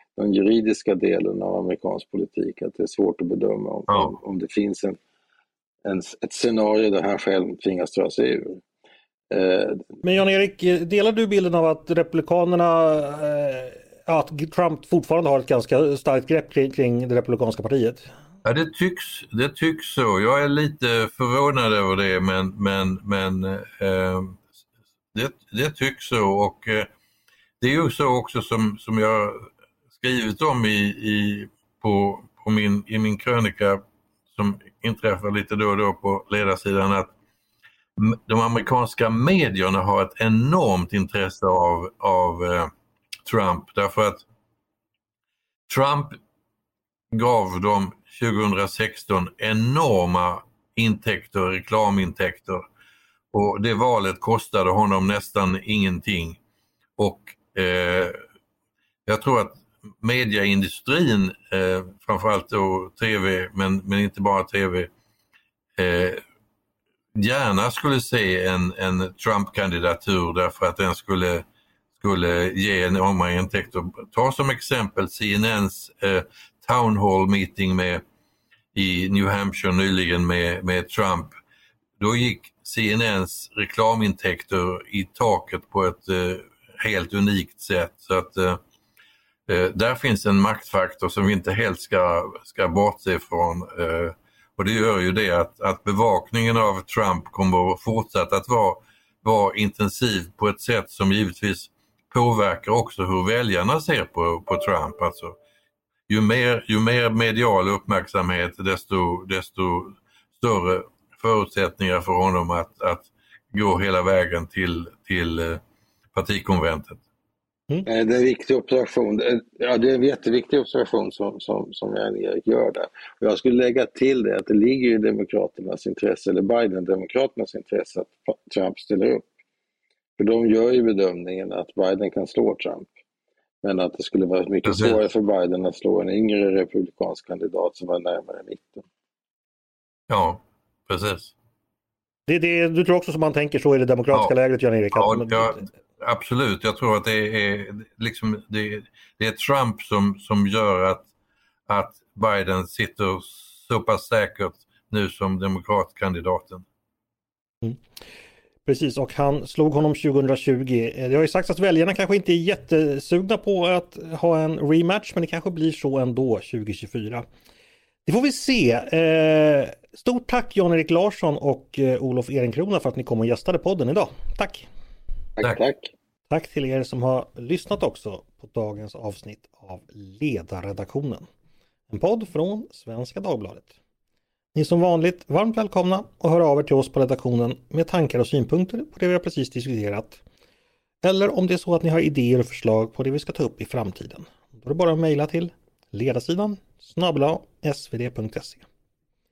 den juridiska delen av amerikansk politik att det är svårt att bedöma om, ja. om, om det finns en en, ett scenario där han själv tvingas dra sig ur. Eh, Men Jan-Erik, delar du bilden av att Republikanerna, eh, att Trump fortfarande har ett ganska starkt grepp kring, kring det Republikanska partiet? Ja, det tycks, det tycks så. Jag är lite förvånad över det men, men, men eh, det, det tycks så och eh, det är ju så också som, som jag skrivit om i, i, på, på min, i min krönika som inträffar lite då och då på ledarsidan att de amerikanska medierna har ett enormt intresse av, av eh, Trump därför att Trump gav dem 2016 enorma intäkter, reklamintäkter och det valet kostade honom nästan ingenting. Och eh, jag tror att mediaindustrin, eh, framförallt då tv, men, men inte bara tv, eh, gärna skulle se en, en Trump-kandidatur därför att den skulle, skulle ge enorma intäkter. Ta som exempel CNNs eh, Town Hall meeting med, i New Hampshire nyligen med, med Trump. Då gick CNNs reklamintäkter i taket på ett eh, helt unikt sätt. Så att eh, eh, där finns en maktfaktor som vi inte helt ska, ska bortse ifrån. Eh, och det gör ju det att, att bevakningen av Trump kommer att fortsätta att vara, vara intensiv på ett sätt som givetvis påverkar också hur väljarna ser på, på Trump. Alltså, ju, mer, ju mer medial uppmärksamhet desto, desto större förutsättningar för honom att, att gå hela vägen till, till eh, partikonventet. Mm. Eh, det är en viktig observation. Eh, ja, det är en jätteviktig observation som, som, som Jan-Erik gör där. Och jag skulle lägga till det att det ligger i Demokraternas intresse, eller Biden-Demokraternas intresse, att Trump ställer upp. För de gör ju bedömningen att Biden kan slå Trump. Men att det skulle vara mycket svårare för Biden att slå en yngre republikansk kandidat som var närmare mitten. Ja, precis. Det, det, du tror också som man tänker så i det demokratiska ja. lägret, Jan-Erik? Ja, ja, absolut. Jag tror att det är, liksom, det, det är Trump som, som gör att, att Biden sitter så pass säkert nu som demokratkandidaten. Mm. Precis, och han slog honom 2020. Det har ju sagts att väljarna kanske inte är jättesugna på att ha en rematch, men det kanske blir så ändå 2024. Det får vi se. Eh, stort tack Jan-Erik Larsson och eh, Olof Ehrenkrona för att ni kom och gästade podden idag. Tack! Tack, tack! Tack till er som har lyssnat också på dagens avsnitt av Ledarredaktionen. En podd från Svenska Dagbladet. Ni är som vanligt varmt välkomna och hör av er till oss på redaktionen med tankar och synpunkter på det vi har precis diskuterat. Eller om det är så att ni har idéer och förslag på det vi ska ta upp i framtiden. Då är det bara att mejla till ledarsidan snabla svd.se.